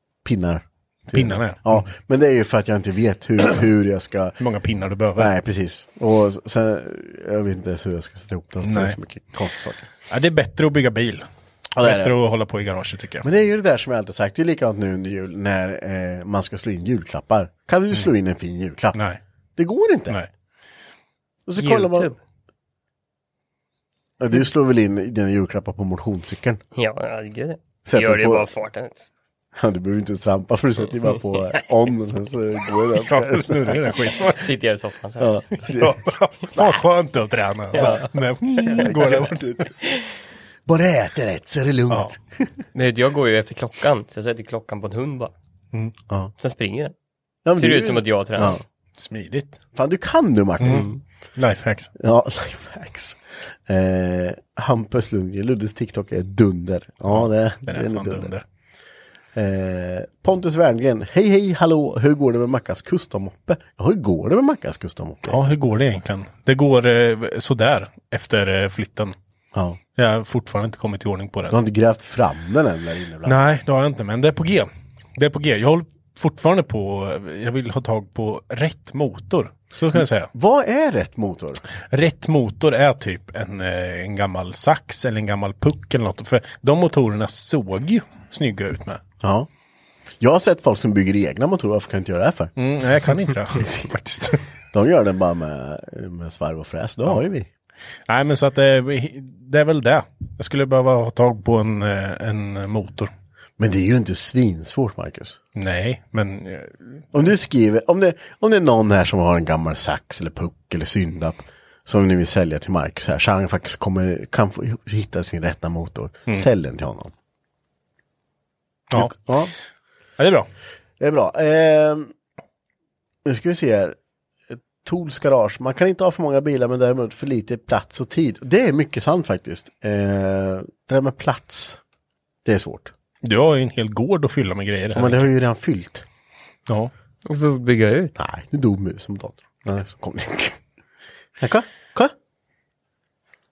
pinnar. till- Pinnarna, ja. Ja, men det är ju för att jag inte vet hur, hur jag ska... Hur många pinnar du behöver. Nej, precis. Och s- sen, jag vet inte ens hur jag ska sätta ihop den. för Det är Nej. så mycket konstiga saker. Ja, det är bättre att bygga bil. Ja, det är bättre att hålla på i garaget tycker jag. Men det är ju det där som jag alltid sagt, det är likadant nu under jul när eh, man ska slå in julklappar. Kan du slå in en fin julklapp? Nej. Det går inte. Nej. Och så kollar man... YouTube. Ja, Du slår väl in dina julklappar på motionscykeln? Ja, ja, gud. Sätter Gör det på- på... bara farten. Ja, du behöver inte ens trampa för du sätter ju bara på eh, on och sen så går det. Ja, så snurrar ju den skiten. Sitter jag i soffan så här. Ja. Ja. Fan skönt att träna. Alltså. Nej, mm, går det bort ut. Bara äta rätt så är det Ja. lugnt. Men vet du, jag går ju efter klockan, så jag sätter klockan på en hund bara. Mm. Ja. Sen springer den. Ja, men Ser du- ut som att jag tränar. Ja. Smidigt. Fan, du kan du Martin. Lifehacks. Ja, lifehacks. Eh, Hampus Lundgren, Luddes TikTok är dunder. Ja, det, Den det är är fan dunder. dunder. dunder. Eh, Pontus Werngren, hej hej hallå, hur går det med Mackas custom-moppe? Ja, hur går det med Mackas custom-moppe? Ja, hur går det egentligen? Det går eh, sådär efter eh, flytten. Ja. Jag har fortfarande inte kommit i ordning på det. Du har inte grävt fram den än där inne bland Nej, det har jag inte, men det är på G. Det är på G. Jag håller fortfarande på, eh, jag vill ha tag på rätt motor. Så ska jag säga. Vad är rätt motor? Rätt motor är typ en, eh, en gammal sax eller en gammal puck eller något. För de motorerna såg ju snygga ut med. Ja. Jag har sett folk som bygger egna motorer, varför kan jag inte göra det här för? Mm, nej, jag kan inte det faktiskt. De gör den bara med, med svarv och fräs, det har ju vi. Nej, men så att eh, det är väl det. Jag skulle behöva ha tag på en, eh, en motor. Men det är ju inte svinsvårt Marcus. Nej, men eh, Om du skriver, om det, om det är någon här som har en gammal sax eller puck eller syndapp som ni vill sälja till Marcus här, så han faktiskt kommer, kan få hitta sin rätta motor. Sälj den till honom. ja. Ja, ja, det är bra. det är bra. Ehm, nu ska vi se här. Tools garage. Man kan inte ha för många bilar men däremot för lite plats och tid. Det är mycket sant faktiskt. Eh, det där med plats, det är svårt. Du har ju en hel gård att fylla med grejer. Här. Men det har ju redan fyllt. Ja. Och så bygga ut. Nej, nu dog musen på datorn. Nej, så kom den. Jacka? Jacka?